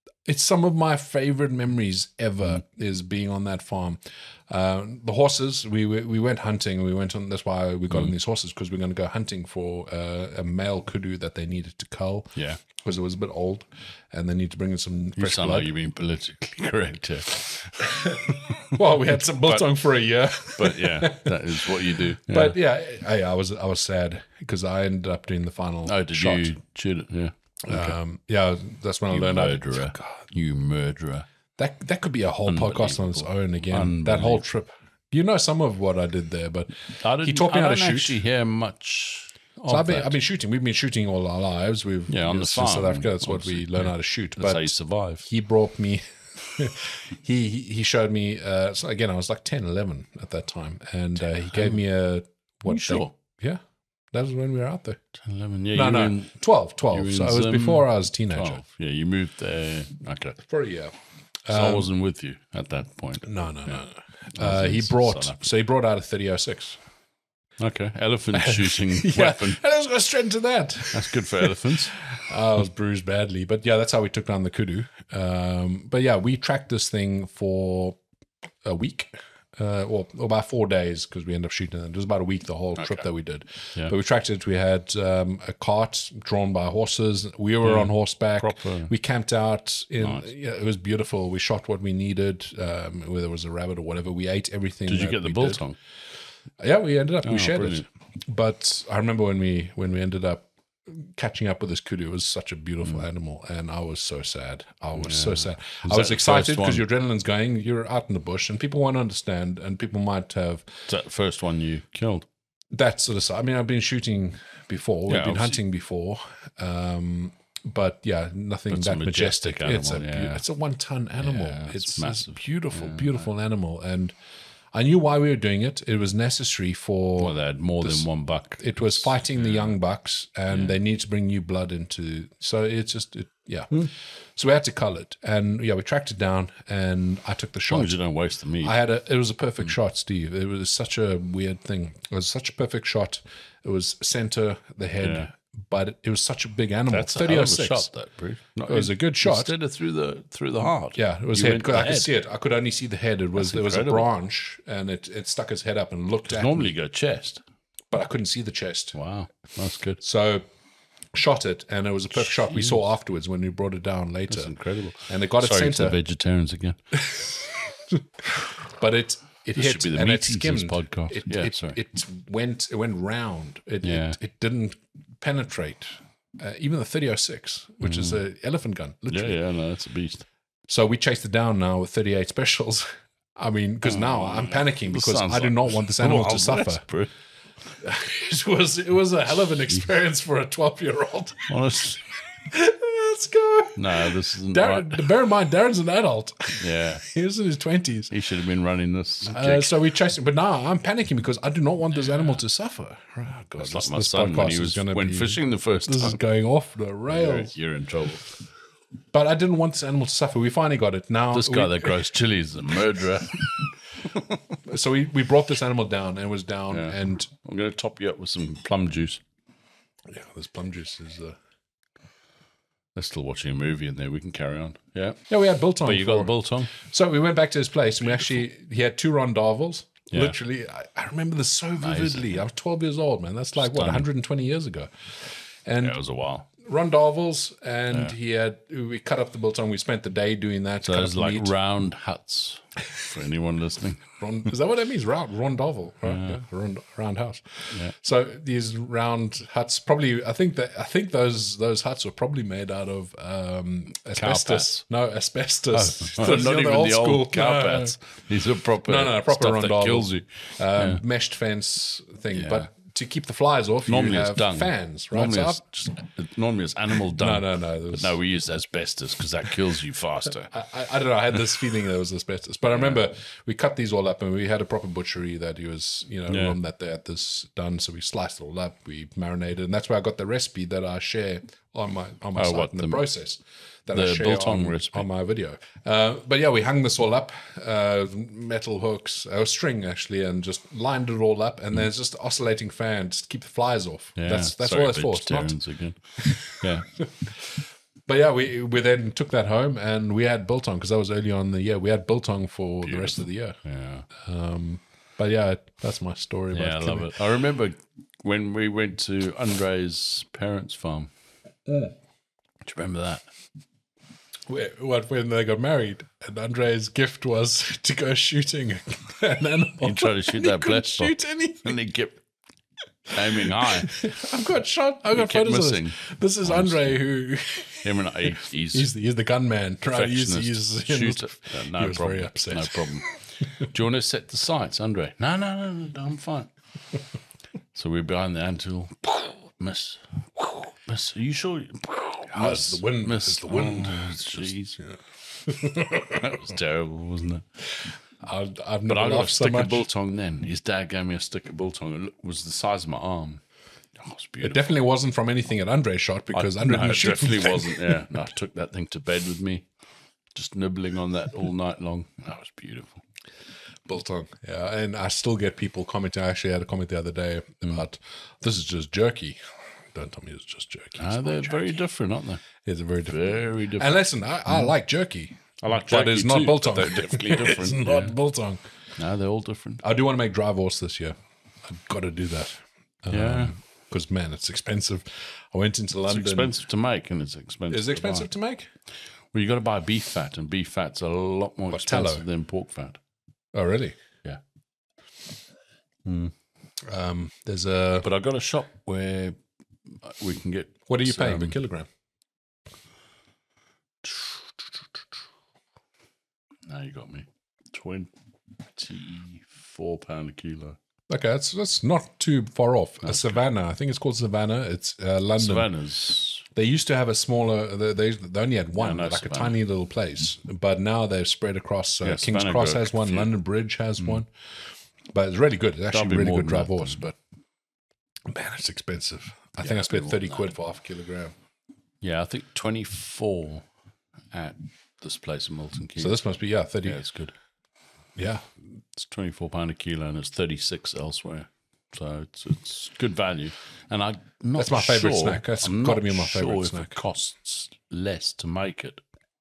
it's some of my favorite memories ever Mm. is being on that farm. Um, the horses, we, we we went hunting. We went on. That's why we got Mm. on these horses because we're going to go hunting for uh, a male kudu that they needed to cull. Yeah. because it was a bit old, and they need to bring in some You fresh sound blood. like you're being politically correct here, well, we had some biltong for a year. but yeah, that is what you do. Yeah. But yeah, I, I was I was sad because I ended up doing the final. oh, did shot. you shoot it? Yeah, Um, yeah, that's when I learned how to murderer, you murderer. That that could be a whole podcast on its own again. That whole trip. You know some of what I did there, but I didn't, he taught me I how to don't shoot. actually hear much. Of so I've been, that. I've been shooting. We've been shooting all our lives. We've Yeah, on the it's farm, South Africa. That's what we obviously, learn how to shoot. That's how you But survive. he brought me. he he showed me. Uh, so again, I was like 10, 11 at that time, and uh, he gave me a what? sure? Yeah, that was when we were out there. 11, yeah, No, you no, were in 12, were 12. So in it was Zim- before I was a teenager. 12. Yeah, you moved there. Okay. For a year. So I wasn't with you at that point. No, no, no. no. I Uh, was in he South brought Africa. so he brought out a thirty oh six. Okay. Elephant shooting Yeah, weapon. and I was going straight into that. That's good for elephants. I was bruised badly, but yeah, that's how we took down the kudu. Um, but yeah, we tracked this thing for a week, uh, or, or about four days because we ended up shooting it. It was about a week the whole trip that we did. Yeah. But we tracked it. We had um, a cart drawn by horses. We were on horseback. Mm. proper. We camped out. In yeah, it was beautiful. We shot what we needed, um, whether it was a rabbit or whatever. We ate everything. Did you that get the we bull did. tongue? Yeah, we ended up we shared Oh, brilliant. it. But I remember when we when we ended up catching up with this kudu, it was such a beautiful Mm. animal, and I was so sad. I was so sad. I was the excited first one? because your adrenaline's going. You're out in the bush, and people won't understand, and people might have Is that the first one you killed? that sort of stuff. I mean, I've been shooting before. Yeah, We've been obviously. hunting before. Um, but yeah, nothing That's a that majestic. majestic it's a animal, beau- yeah. it's a one ton animal. Yeah, it's it's, it's massive. beautiful, beautiful animal. And I knew why we were doing it. It was necessary for Well, they had more than one buck. it was fighting the young bucks and they need to bring new blood into so it's just it, yeah Hmm. so we had to cull it and yeah we tracked it down and i took the as long shot as you Hmm. don't waste the meat. i had a it was a perfect shot steve it was such a weird thing it was such a perfect shot it was center the head Yeah. but it, was such a big animal That's a 30 hell or of a 6. shot, that, Bruce. Not- it was a good shot Instead of through the through the heart. yeah, it was You head. went 'cause for I the could head. see it. I could only see the head. It was there was a incredible. branch, and it, it stuck his head up and looked at, me, Normally you go chest. but I couldn't see the chest. Wow, that's good. So shot it, and it was a perfect shot. We saw afterwards when we brought it down later. That's incredible. And it got it Sorry to the center, vegetarians again. but it it This hit should be the and meat it eaters skimmed. podcast. It, Yeah, it, sorry. it went it went round. It, Yeah. it it didn't penetrate. uh, even the 3006, which is Mm. an elephant gun, Yeah, literally. yeah, no, that's a beast. So we chased it down now with 38 specials. I mean, because now I'm panicking This because I Oh, sounds do like- not want this animal Wow, to suffer. that's bru- It was it was a hell of an experience for a 12 year old. Honestly, Let's go. no, this isn't Darren, right. Bear in mind, Darren's an adult. Yeah, he was in his 20s. he should have been running this. Uh, gig. so we chased it. But now I'm panicking because I do not want this animal to suffer. Oh, God, It's this, like my this son when podcast he is was gonna went be- fishing the first This is time. going off the You're, rails. you're in trouble. But I didn't want this animal to suffer. We finally got it. Now This we- guy that grows chilies is a murderer. so we, we brought this animal down and it was down Yeah. and I'm going to top you up with some plum juice. yeah, this plum juice is uh, They're still watching a movie in there. We can carry on. Yeah. yeah, we had built on. But you got the bull tongue? So we went back to his place and we actually he had two rondavels. Yeah. Literally, I, I remember this so vividly. I was 12 years old, man. That's like what Stunning. 120 years ago. And Yeah, it was a while. rondavels, and he had we cut up the biltong. We spent the day doing that. So cut those up the like meat. round huts for anyone listening. Ron- is that what that means? Round rondavel, right? Yeah. Rond, round house. So these round huts, probably I think that I think those those huts were probably made out of um, asbestos. pads. No asbestos. They're Those not other even the old school- cow No. pads. These are proper, No, no, proper stuff that rondavels. kills you. um, meshed fence thing, but to keep the flies off, Normally you it's have dung. fans, right? Normally, so it's, just, normally it's animal I, dung. no, no, no. There But was, no, we use asbestos because that kills you faster. I, I- I don't know. I had this feeling there was asbestos, but I remember we cut these all up and we had a proper butchery that he was, you know, Yeah. room that they had this done. So we sliced it all up, we marinated, and that's where I got the recipe that I share on my on my site Oh, what, in the, the- process. That the biltong on, recipe. on my video. Uh, but yeah, we hung this all up, uh, metal hooks, uh, string actually, and just lined it all up. And there's just oscillating fans to keep the flies off. Hmm. Yeah, that's that's sorry, all it's for. It's not- vegetarians again. Yeah, but yeah, we we then took that home and we had biltong because that was early on in the year. We had biltong for the rest of the year. yeah, But yeah, that's my story. About yeah. I love Kimmy. it. I remember when we went to Andre's parents' farm. Do you remember that? Wh- What when they got married and Andre's gift was to go shooting an animal. He tried to shoot He that couldn't black dog, shoot anything. and he kept aiming high. I've got shot. I've got kept photos of missing, this. This is Andre who Him and I, he's, he's the, he's the gunman. Right? He's, he's, perfectionist, shooter. Uh, no he was problem. very upset. No problem. Do you want to set the sights, Andre? No, no, no, no, no I'm fine. so we're behind the until miss, miss. Are you sure? Ah, it's the wind. Miss. It's the wind. Oh, Jeez, that was terrible, wasn't it? I've, I've But never I got a laughed so stick of much. biltong then. His dad gave me a stick of biltong. It was the size of my arm. Oh, it's beautiful. It definitely wasn't from anything that Andre shot because Andre no, didn't it shoot from definitely that. wasn't. Yeah, no, I took that thing to bed with me, just nibbling on that all night long. That was beautiful. biltong. Yeah, and I still get people commenting. I actually had a comment the other day about this is just jerky. Don't tell me it's just jerky. Ah, they're very different, aren't they? It's a very different. Very different. And listen, I, I like jerky. Mm. I like But jerky it's not too, but biltong. They're definitely It's different. not yeah. biltong. No, they're all different. I do want to make dry horse this year. I've got to do that yeah, because man, it's expensive. I went into London. it's expensive to make and it's expensive. Is it expensive to make? To buy. Well, you got to buy beef fat, and beef fat's a lot more What, tallow? expensive than pork fat. Oh, really? Yeah, Um, there's a. but I got a shop where we can get. What are you some- paying per kilogram? Now you got me. Twenty-four pound a kilo. Okay, that's that's not too far off. A Savannah, I think it's called Savannah. It's uh, London. Savannah's They used to have a smaller. They they, they only had one, no, like a Savannah. tiny little place. But now they're spread across. Uh, Yeah, Kings Savannah Cross got a has one. few. London Bridge has one. But it's really good. It's actually be really more good than drive that, horse. But man, it's expensive. I think I spent thirty quid for half a kilogram. Yeah, I think 24 at this place in Milton Keynes. So this must be yeah thirty. yeah, Yeah, it's good. It's 24 pound a kilo and it's 36 elsewhere. So it's it's good value. And I not That's my favourite sure- snack. That's I'm gotta not be my sure favourite if snack. It costs less to make it